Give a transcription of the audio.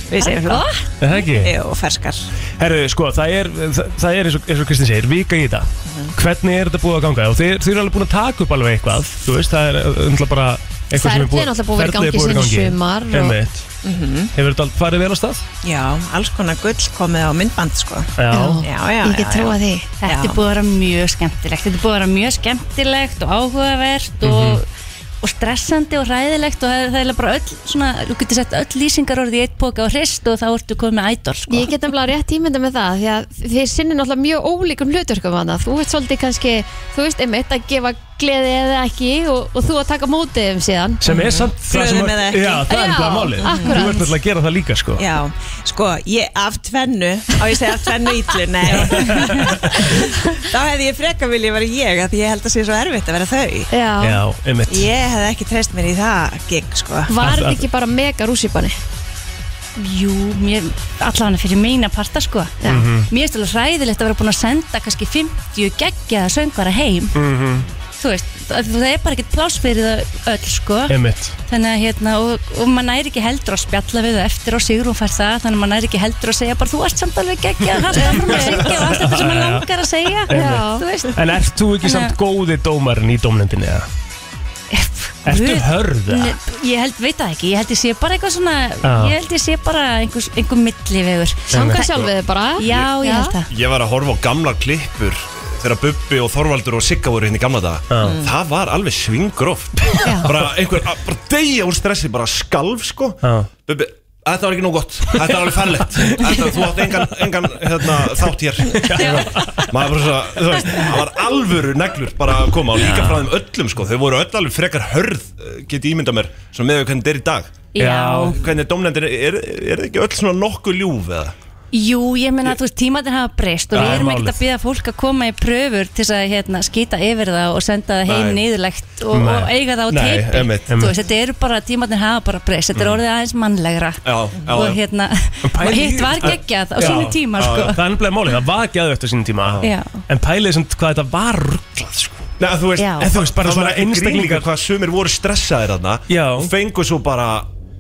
Við segjum flott Er það ekki? Jú, ferskar Herru, sko, það er, það, það er eins, og, eins og Kristinn segir, vika í þetta Mhm. Hvernig er þetta búið að ganga? Og þeir, þeir eru alveg búin að taka upp alveg eitthvað Þú veist, það er umtlað bara eitthvað sem er Ferlið er náttúrulega búið að vera í ferlið gangi búið að síðan í sumar og- Einmitt. Hefur þetta allt farið vel á stað? Mhm. Já, alls konar gull komið á myndband sko Já, Já, já, Ég get já, trúa já. því. Þetta Já. er búið að vera mjög skemmtilegt Þetta er búið að vera mjög skemmtilegt og áhugavert og, Mhm. og stressandi og ræðilegt og það er- það er bara öll svona, þú getur sett öll lýsingar orðið í eitt póka og hrist og þá ertu komið með ædol sko. Ég get nefnilega rétt tímynda með það því að þið sinnir náttúrulega mjög ólíkum hlutverkum hana. Þú veist svolítið kannski, þú veist einmitt að gefa gleði eða ekki og, og þú að taka mótið um síðan. sem er samt það sem Glöðum eða ekki. Já, það er Já, nefnilega málið akkurat. Þú ert náttúrulega að gera það líka, sko Já, sko, ég af tvennu á ég segja af tvennu ítlu, nei Þá hefði ég freka viljað vera ég af því ég held að sé svo erfitt að vera þau Já. Já, einmitt Ég hefði ekki treyst mér í það gig sko Var Að- þetta að- ekki bara mega rússipanni? Jú, mér, allavega fyrir meina parta sko. Mhm. Mér er stölu ræðilegt að vera búin að senda kannski 50 geggjaða söngvara heim Mhm. Þú veist, það það er bara ekkert pláss fyrir það öll sko. Einmitt þannig að hérna og, og maður næri ekki heldur að spjalla við það eftir og Sigrún fær það þannig að maður næri ekki heldur að segja bara þú ert samt alveg geggja það er bara að syngja og allt þetta sem maður langar að segja þú veist En ert þú ekki Þannig samt góði dómarinn í dómnendinni, eða? Ertu hörð, eða? Nei, ég held, veit það ekki, ég held ég sé bara eitthvað svona, Já. ég held ég sé bara einhver, einhver millivegur. Sangar sjálfið þið bara Já, ég held það. Ég var að horfa á gamlar klippur þegar Bubbi og Þorvaldur og Sigga voru hérna í gamla daga Það var alveg svingróft bara einhver, að- bara deyja úr stressi bara skalf sko Já. Bubbi, þetta var ekki nóg gott, þetta var alveg færlegt Þetta, þú átt engan, engan hérna, þátt hér Maður bara svo, þú veist, það var alvöru neglur bara að koma og líka frá þeim öllum sko Þau voru öll alveg frekar hörð, eh, get ég ímyndað mér Svo með við hvernig þetta er í dag Já. Hvernig domnendir, er, er þið ekki öll svona nokkuð ljúf eða? Jú, ég meina þú veist, tímatin hafa breyst og Það við er erum ekkert málið. að bíða fólk að koma í pröfur til þess að hérna, skýta yfir það og senda það heim Nei. niðurlegt og, Nei. og eiga það á Nei, teipi. einmitt. Þú veist, þetta eru bara, tímatin hafa bara breyst, þetta er orðið aðeins mannlegra Já, já, og já. hérna, pæli og í hitt því, var sko. geggjað á sínu tíma, já, sko. Það er ennblega málið, það var geðvögt á sínum tíma Já. En pælið sem hvað þetta var rugglað sko. Nei, þú veist, Já. en þú veist bara Það var svona ekki einstaklingar grín. hvað sumir voru stressaðir þarna Já. og fengu svo bara